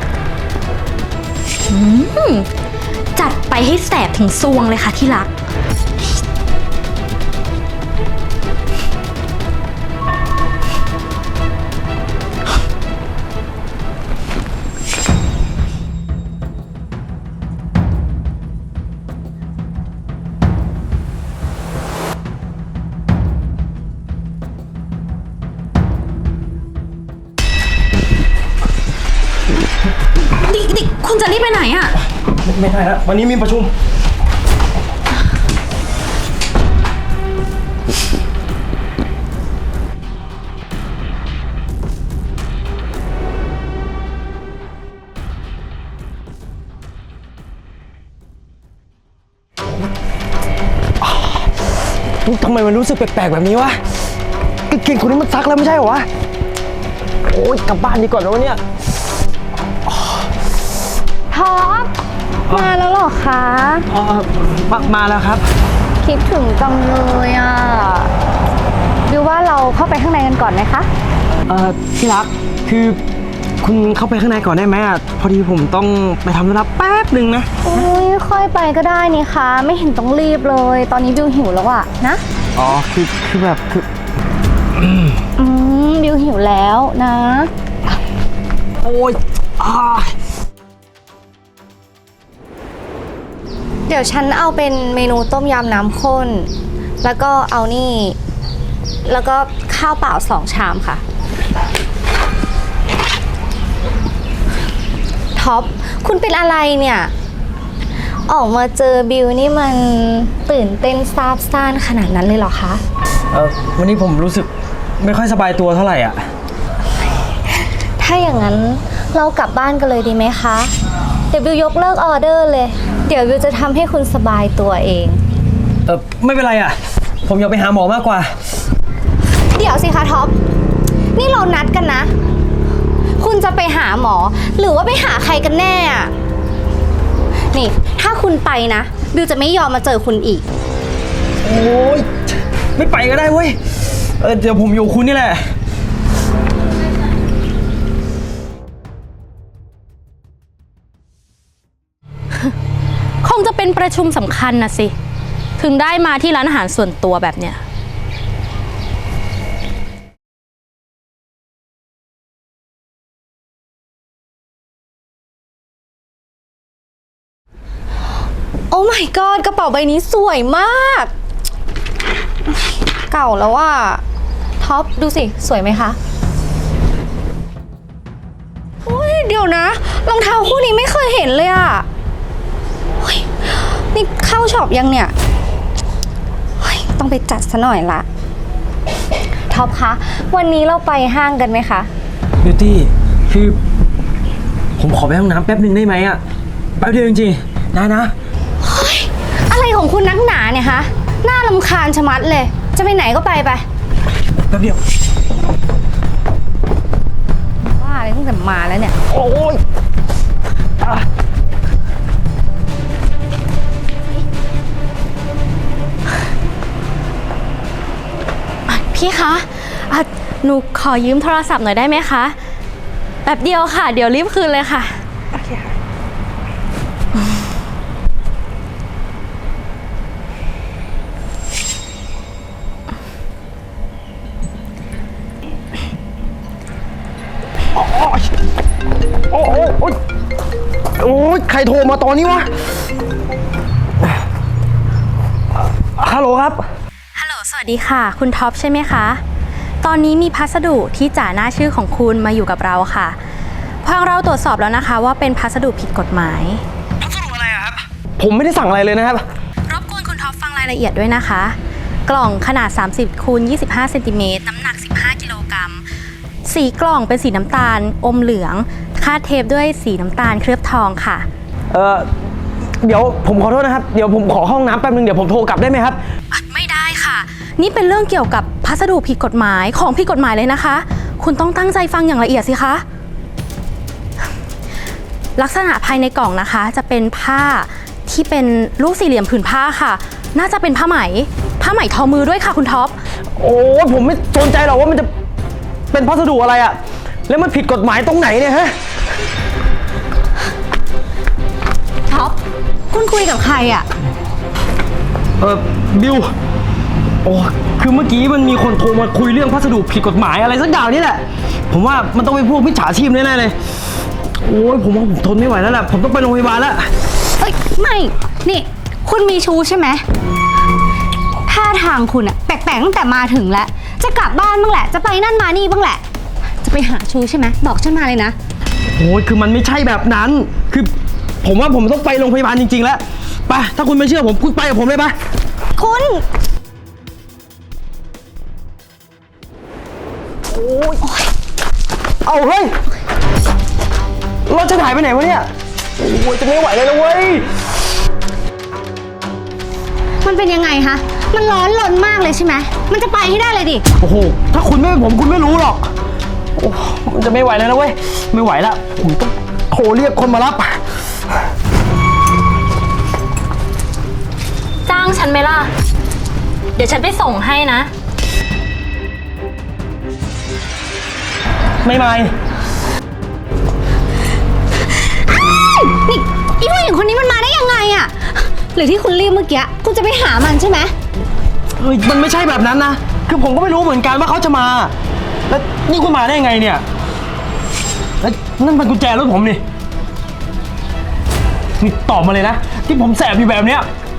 หือจัดไปให้แสบถึงซวงเลยค่ะที่รักดิดิ คุณจะรีบไปไหนอะไม่ไม่ได้แล้ววันนี้มีประชุม ทำไมมันรู้สึกแปลกๆแบบนี้วะกางเกงคนนี้มันซักแล้วไม่ใช่เหรอวะ โอ๊ยกลับบ้านดีกว่อนนะวะเนี่ย ท็อปมาแล้วเหรอคะอ๋อมามาแล้วครับ คิดถึงจังเลยอะบิวว่าเราเข้าไปข้างในกันก่อนไหมคะ เอ่อที่รักคือคุณเข้าไปข้างในก่อนได้ไหมอะพอดีผมต้องไปทำธุระแป๊บหนึ่งนะ อุ้ยค่อยไปก็ได้นี่คะ ไม่เห็นต้องรีบเลย ตอนนี้บิวหิวแล้วอะนะ อ๋อคือคือแบบคืออืมบิวหิวแล้วนะ โอ๊ยอ่า เดี๋ยวฉันเอาเป็นเมนูต้มยำน้ำข้น แล้วก็เอานี่ แล้วก็ข้าวเปล่าสองชามค่ะ ท็อป คุณเป็นอะไรเนี่ย ออกมาเจอบิวนี่มันตื่นเต้นซาบซ่านขนาดนั้นเลยเหรอคะ เออวันนี้ผมรู้สึกไม่ค่อยสบายตัวเท่าไหร่อะ ถ้าอย่างนั้นเรากลับบ้านกันเลยดีไหมคะ เดี๋ยวบิวยกเลิกออเดอร์เลย เดี๋ยวบิวจะทำให้คุณสบายตัวเอง เออไม่เป็นไรอะ ผมอยากไปหาหมอมากกว่า เดี๋ยวสิคะท็อป นี่เรานัดกันนะ คุณจะไปหาหมอ หรือว่าไปหาใครกันแน่อะนี่ ถ้าคุณไปนะ บิวจะไม่ยอมมาเจอคุณอีก โอ๊ยไม่ไปก็ได้เว้ยเออเดี๋ยวผมอยู่คุณนี่แหละ คงจะเป็นประชุมสำคัญนะสิ ถึงได้มาที่ร้านอาหารส่วนตัวแบบเนี้ย โอ้ my god กระเป๋าใบนี้สวยมาก เก่าแล้วว่าท็อป ดูสิ สวยไหมคะโอ้ยเดี๋ยวนะรองเท้าคู่นี้ไม่เคยเห็นเลยอะ ยนี่เข้าช็อปยังเนี่ยเฮ้ยต้องไปจัดซะหน่อยละท็อปคะวันนี้เราไปห้างกันไหมคะ บิวตี้คือ ผมขอไปห้องน้ำแป๊บหนึ่งได้ไหมอะแป๊บเดียวจริงๆนะนะอะไรของคุณนักหนาเนี่ยคะน่าลำคาญชะมัดเลย จะไปไหนก็ไปไปแป๊บเดียว ว่าอะไรตั้งแต่มาแล้วเนี่ย โอ้ยอะ พี่คะอะหนูขอยืมโทรศัพท์หน่อยได้ไหมคะแป๊บเดียวค่ะ เดี๋ยวรีบคืนเลยค่ะ โอ้ยโอ้ยโอ้ยใครโทรมาตอนนี้วะ ฮัลโหลครับฮัลโหลส วัสดีค่ะ คุณท็อปใช่ไหมคะ ตอนนี้มีพัสดุที่จ่าหน้าชื่อของคุณมาอยู่กับเราค่ะทางเราตรวจสอบแล้วนะคะว่าเป็นพัสดุผิดกฎหมายผมไม่ได้สั่งอะไรเลยนะครับ รบกวนคุณท็อปฟังรายละเอียดด้วยนะคะ กล่องขนาด 30คูณ25เซนติเมตรน้ำหนัก 15 กิโลกรัม สีกล่องเป็นสีน้ำตาล อมเหลือง คาดเทปด้วยสีน้ำตาลเคลือบทองค่ะ เออเดี๋ยวผมขอโทษนะครับ เดี๋ยวผมขอห้องน้ำแป๊บนึงเดี๋ยวผมโทรกลับได้ไหมครับไม่ได้ค่ะ นี่เป็นเรื่องเกี่ยวกับพัสดุผิดกฎหมายของผิดกฎหมายเลยนะคะ คุณต้องตั้งใจฟังอย่างละเอียดสิคะ ลักษณะภายในกล่องนะคะ จะเป็นผ้าที่เป็นรูปสี่เหลี่ยมผืนผ้าค่ะ น่าจะเป็นผ้าไหม ผ้าไหมทอมือด้วยค่ะคุณท็อป โอ้ยผมไม่สนใจหรอกว่ามันจะเป็นพัสดุอะไรอะแล้วมันผิดกฎหมายตรงไหนเนี่ยฮะ ท็อป คุณคุยกับใครอะเออบิว โอ้คือเมื่อกี้มันมีคนโทรมาคุยเรื่องพัสดุผิดกฎหมายอะไรสักอย่างนี่แหละ ผมว่ามันต้องเป็นพวกมิจฉาชีพแน่ๆเลย โอ้ยผมว่าผมทนไม่ไหวแล้วแหละผมต้องไปโรงพยาบาลแล้ว เอ้ยไม่ นี่ คุณมีชู้ใช่ไหมท่าทางคุณอะแปลกๆตั้งแต่มาถึงแล้ว จะกลับบ้านบ้างแหละ จะไปนั่นมานี่บ้างแหละ จะไปหาชู้ใช่ไหมบอกฉันมาเลยนะ โอ้ยคือมันไม่ใช่แบบนั้น คือผมว่าผมต้องไปโรงพยาบาลจริง ๆ แล้ว ไป ถ้าคุณไม่เชื่อผมคุณไปกับผมเลยปะคุณ เอาเฮ้ยรถจะหายไปไหนวะเนี่ยโอ้ยจะไม่ไหวเลยนะเว้ยมันเป็นยังไงคะ มันร้อนรนมากเลยใช่ไหม มันจะไปให้ได้เลยดิ โอ้โหถ้าคุณไม่เป็นผมคุณไม่รู้หรอกโอ้มันจะไม่ไหวแล้วนะเว้ยไม่ไหวละผมต้องโทรเรียกคนมารับ จ้างฉันไหมล่ะ เดี๋ยวฉันไปส่งให้นะ ไม่ไม่นี่อีผู้หญิงคนนี้มันมาได้ยังไงอะหรือที่คุณรีบเมื่อกี้คุณจะไปหามันใช่ไหมเฮ้ยมันไม่ใช่แบบนั้นนะ คือผมก็ไม่รู้เหมือนกันว่าเขาจะมา แล้วนี่คุณมาได้ยังไงเนี่ยแล้วนั่นมันกุญแจรถผมนี่นี่ตอบมาเลยนะ ที่ผมแสบอยู่แบบเนี้ย